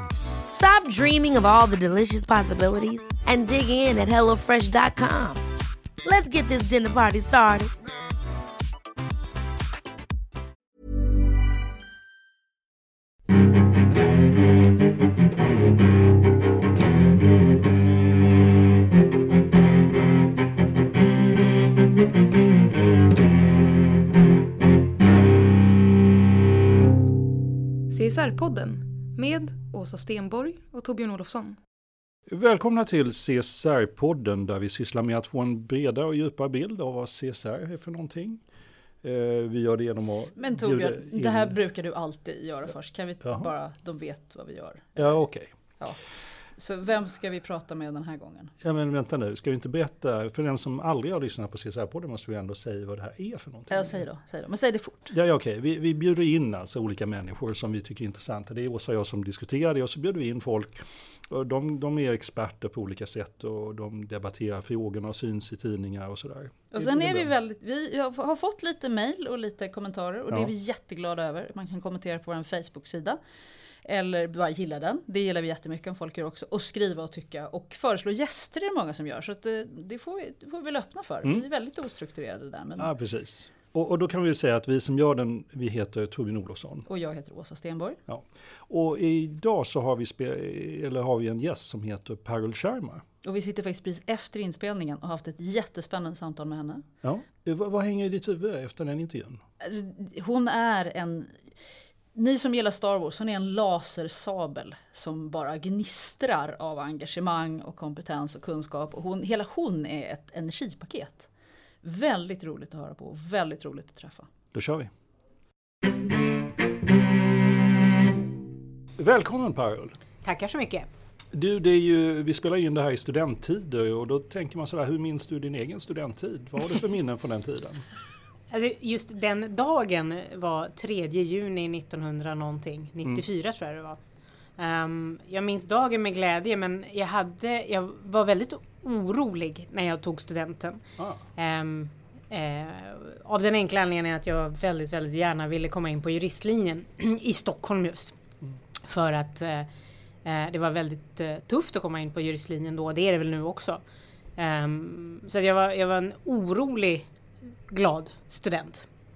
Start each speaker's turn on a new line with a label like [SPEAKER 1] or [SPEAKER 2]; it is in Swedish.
[SPEAKER 1] Stop dreaming of all the delicious possibilities and dig in at HelloFresh.com. Let's get this dinner party started.
[SPEAKER 2] CSR-podden med Åsa Stenborg och Torbjörn Olofsson.
[SPEAKER 3] Välkomna till CSR-podden där vi sysslar med att få en bredare och djupare bild av vad CSR är för någonting. Eh, vi gör det genom att...
[SPEAKER 4] Men Torbjörn, det här brukar du alltid göra först. Kan vi
[SPEAKER 3] Jaha.
[SPEAKER 4] bara, de vet vad vi gör.
[SPEAKER 3] Ja, okej.
[SPEAKER 4] Ja. Så vem ska vi prata med den här gången?
[SPEAKER 3] Ja, men vänta nu, ska vi inte berätta, för den som aldrig har lyssnat på CSR-podden måste vi ändå säga vad det här är för någonting.
[SPEAKER 4] Ja, säg då, säg då. Men säg det fort.
[SPEAKER 3] Ja, ja okej. Vi, vi bjuder in alltså olika människor som vi tycker är intressanta. Det är Åsa och jag som diskuterar det och så bjuder vi in folk. De, de är experter på olika sätt och de debatterar frågorna och syns i tidningar och sådär.
[SPEAKER 4] Och sen är vi väldigt, vi har fått lite mail och lite kommentarer och det
[SPEAKER 3] Ja.
[SPEAKER 4] är vi jätteglada över. Man kan kommentera på vår Facebook-sida. Eller bara gilla den. Det gillar vi jättemycket om folk gör också. Och skriva och tycka. Och föreslå gäster är det många som gör. Så det, det, får vi, det får vi väl öppna för.
[SPEAKER 3] Mm.
[SPEAKER 4] Vi är väldigt ostrukturerade där. Men,
[SPEAKER 3] Ja, precis. Och, och då kan vi säga att vi som gör den, vi heter Torbjörn Olofsson.
[SPEAKER 4] Och jag heter Åsa Stenborg.
[SPEAKER 3] Och idag så har vi, eller har vi en gäst som heter Parul Sharma.
[SPEAKER 4] Och vi sitter faktiskt precis efter inspelningen och har haft ett jättespännande samtal med henne.
[SPEAKER 3] Ja. Vad, vad hänger i ditt huvud efter den intervjun?
[SPEAKER 4] Alltså, hon är en... Ni som gillar Star Wars, hon är en lasersabel som bara gnistrar av engagemang och kompetens och kunskap. Och hon, hela hon är ett energipaket. Väldigt roligt att höra på och väldigt roligt att träffa.
[SPEAKER 3] Då kör vi. Välkommen Parul!
[SPEAKER 5] Tackar så mycket.
[SPEAKER 3] Du, det är ju, vi spelar in det här i studenttider och då tänker man sådär, hur minns du din egen studenttid? Vad har du för minnen från den tiden?
[SPEAKER 5] Alltså just den dagen var 3 juni 1900 någonting, 94 tror jag det var. Ehm, jag minns dagen med glädje men jag, hade, jag var väldigt orolig när jag tog studenten.
[SPEAKER 3] Ah,
[SPEAKER 5] Ehm, eh, av den enkla anledningen att jag väldigt, väldigt gärna ville komma in på juristlinjen i Stockholm just. För att eh, eh, det var väldigt eh, tufft att komma in på juristlinjen då, det är det väl nu också. Ehm, så jag, var, jag var en orolig, glad student.